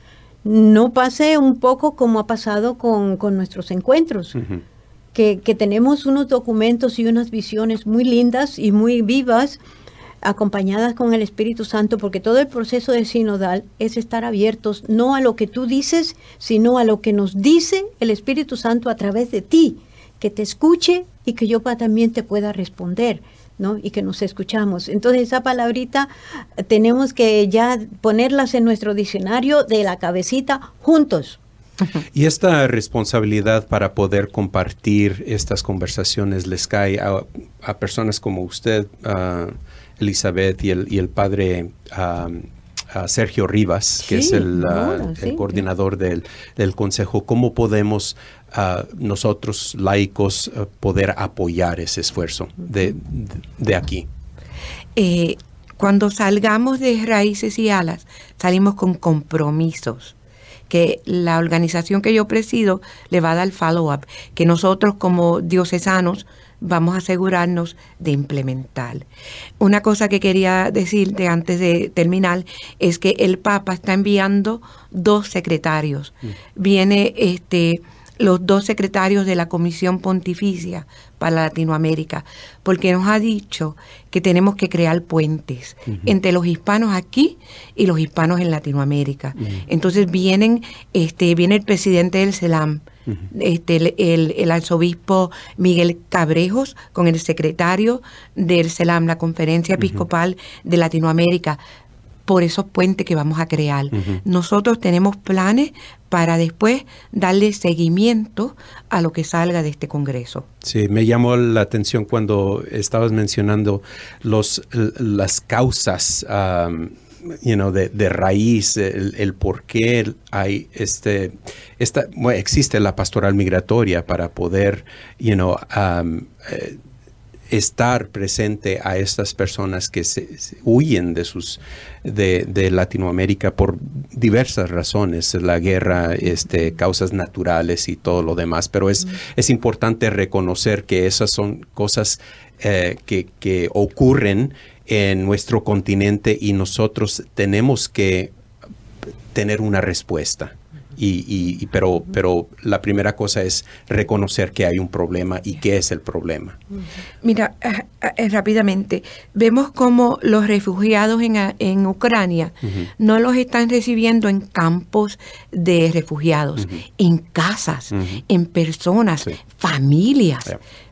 no pase un poco como ha pasado con, con nuestros encuentros, que, que tenemos unos documentos y unas visiones muy lindas y muy vivas, acompañadas con el Espíritu Santo, porque todo el proceso de sinodal es estar abiertos no a lo que tú dices, sino a lo que nos dice el Espíritu Santo a través de ti, que te escuche y que yo también te pueda responder. ¿No? y que nos escuchamos. Entonces esa palabrita tenemos que ya ponerlas en nuestro diccionario de la cabecita juntos. Y esta responsabilidad para poder compartir estas conversaciones les cae a, a personas como usted, ah, Elizabeth, y el, y el padre a Sergio Rivas, que es el, ah, ahora, el sí, sí. coordinador del, del consejo, ¿cómo podemos nosotros, laicos, poder apoyar ese esfuerzo de, de aquí? eh, cuando salgamos de raíces y alas, salimos con compromisos que la organización que yo presido le va a dar follow-up, que nosotros como diocesanos vamos a asegurarnos de implementar. Una cosa que quería decirte antes de terminar es que el Papa está enviando dos secretarios. Viene este los dos secretarios de la Comisión Pontificia para Latinoamérica, porque nos ha dicho que tenemos que crear puentes entre los hispanos aquí y los hispanos en Latinoamérica. Entonces vienen, este, viene el presidente del CELAM, este, el, el- el arzobispo Miguel Cabrejos con el secretario del CELAM, la Conferencia Episcopal de Latinoamérica, por esos puentes que vamos a crear. Nosotros tenemos planes para después darle seguimiento a lo que salga de este Congreso. Sí, me llamó la atención cuando estabas mencionando los, las causas um, you know, de, de raíz, el, el por qué hay este, esta, bueno, existe la pastoral migratoria para poder you know, um, eh, estar presente a estas personas que se, se huyen de sus de, de Latinoamérica por diversas razones, la guerra, este, causas naturales y todo lo demás, pero es, es importante reconocer que esas son cosas eh, que, que ocurren en nuestro continente y nosotros tenemos que tener una respuesta. Y, y- y- pero, pero la primera cosa es reconocer que hay un problema y qué es el problema. Mira, ah, eh, rápidamente, vemos como los refugiados en, a- en Ucrania no los están recibiendo en campos de refugiados, en casas, en personas, Sí. familias.